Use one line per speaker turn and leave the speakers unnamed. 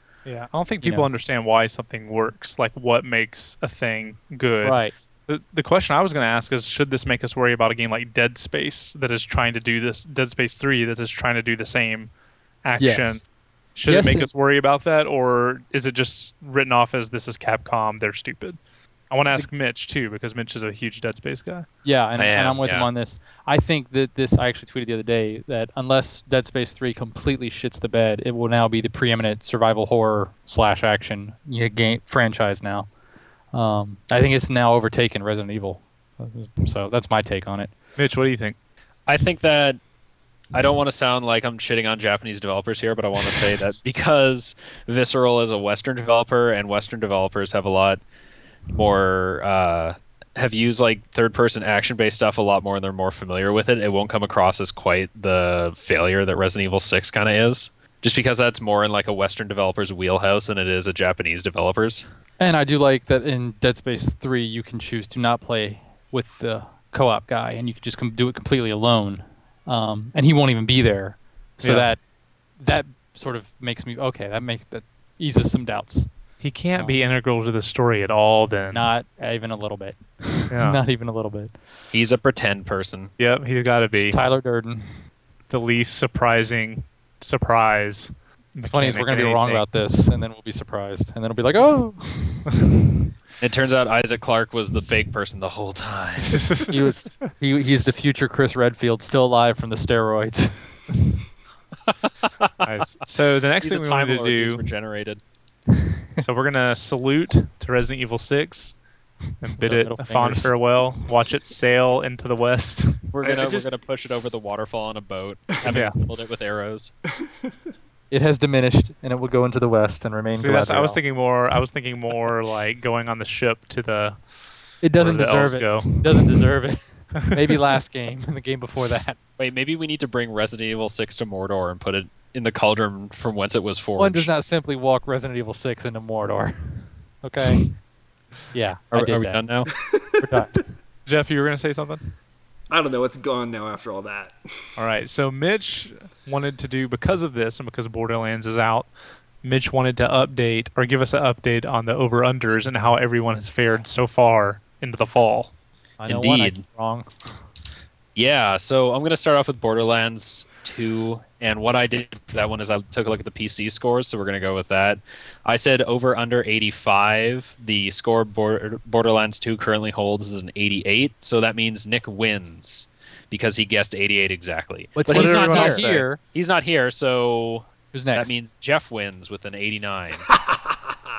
yeah, I don't think
You
people
know.
understand why something works. Like what makes a thing good.
Right.
The, the question I was going to ask is should this make us worry about a game like Dead Space that is trying to do this Dead Space 3 that is trying to do the same action?
Yes.
Should
Yes,
it make
it-
us worry about that or is it just written off as this is Capcom, they're stupid? I want to ask Mitch too because Mitch is a huge Dead Space guy.
Yeah, and,
I
and
am,
I'm with him
yeah.
on this. I think that this I actually tweeted the other day that unless Dead Space three completely shits the bed, it will now be the preeminent survival horror slash action yeah, game franchise now. Um, I think it's now overtaken Resident Evil. So that's my take on it.
Mitch, what do you think?
I think that I don't want to sound like I'm shitting on Japanese developers here, but I want to say that because Visceral is a Western developer and Western developers have a lot more uh, have used like third person action based stuff a lot more and they're more familiar with it, it won't come across as quite the failure that Resident Evil 6 kind of is. Just because that's more in like a Western developer's wheelhouse than it is a Japanese developer's.
And I do like that in Dead Space three, you can choose to not play with the co-op guy, and you can just com- do it completely alone, um, and he won't even be there. So
Yeah.
that that sort of makes me okay. That makes that eases some doubts.
He can't
No.
be integral to the story at all then.
Um, Not even a little bit.
Yeah.
Not even a little bit.
He's a pretend person.
Yep, he's got to
It's
be
Tyler Durden.
the least surprising surprise.
It's funny is we're gonna
mechanic
be
in
wrong
anything.
about this, and then we'll be surprised, and then it'll be like, oh,
It turns out Isaac Clarke was the fake person the whole time.
he was he, he's the future Chris Redfield, still alive from the steroids.
Nice. So the next
He's a
thing we
time
wanted
lord.
to
He's
do
regenerated.
so we're gonna salute to Resident Evil Six and bid
our
it
middle
a fond
fingers.
farewell. Watch it sail into the west.
We're
I- I
gonna
just-
we're gonna push it over the waterfall on a boat, having
Yeah.
filled it with arrows.
It has diminished, and it will go into the west and remain.
See, that's, I was
Galadriel.
thinking more. I was thinking more like going on the ship to the.
It doesn't
where the elves
deserve it.
go.
Doesn't deserve it. Maybe last game and the game before that.
Wait, maybe we need to bring Resident Evil Six to Mordor and put it in the cauldron from whence it was forged.
One does not simply walk Resident Evil 6 into Mordor. Okay. Yeah,
Are,
I did
are we
that.
done now?
We're done.
Jeff, you were gonna say something.
I don't know. It's gone now after all that.
All right. So Mitch wanted to do because of this and because Borderlands is out. Mitch wanted to update or give us an update on the over unders and how everyone has fared so far into the fall.
I know one I
Indeed.
did wrong.
yeah. So I'm gonna start off with Borderlands Two And what I did for that one is I took a look at the PC scores, so we're going to go with that. I said over under 85. The score Bor- Borderlands 2 currently holds is an 88, so that means Nick wins because he guessed 88 exactly.
What's
but
what
he's
did
not
everyone else
here.
say?
He's not here, so
Who's next?
that means Jeff wins with an 89.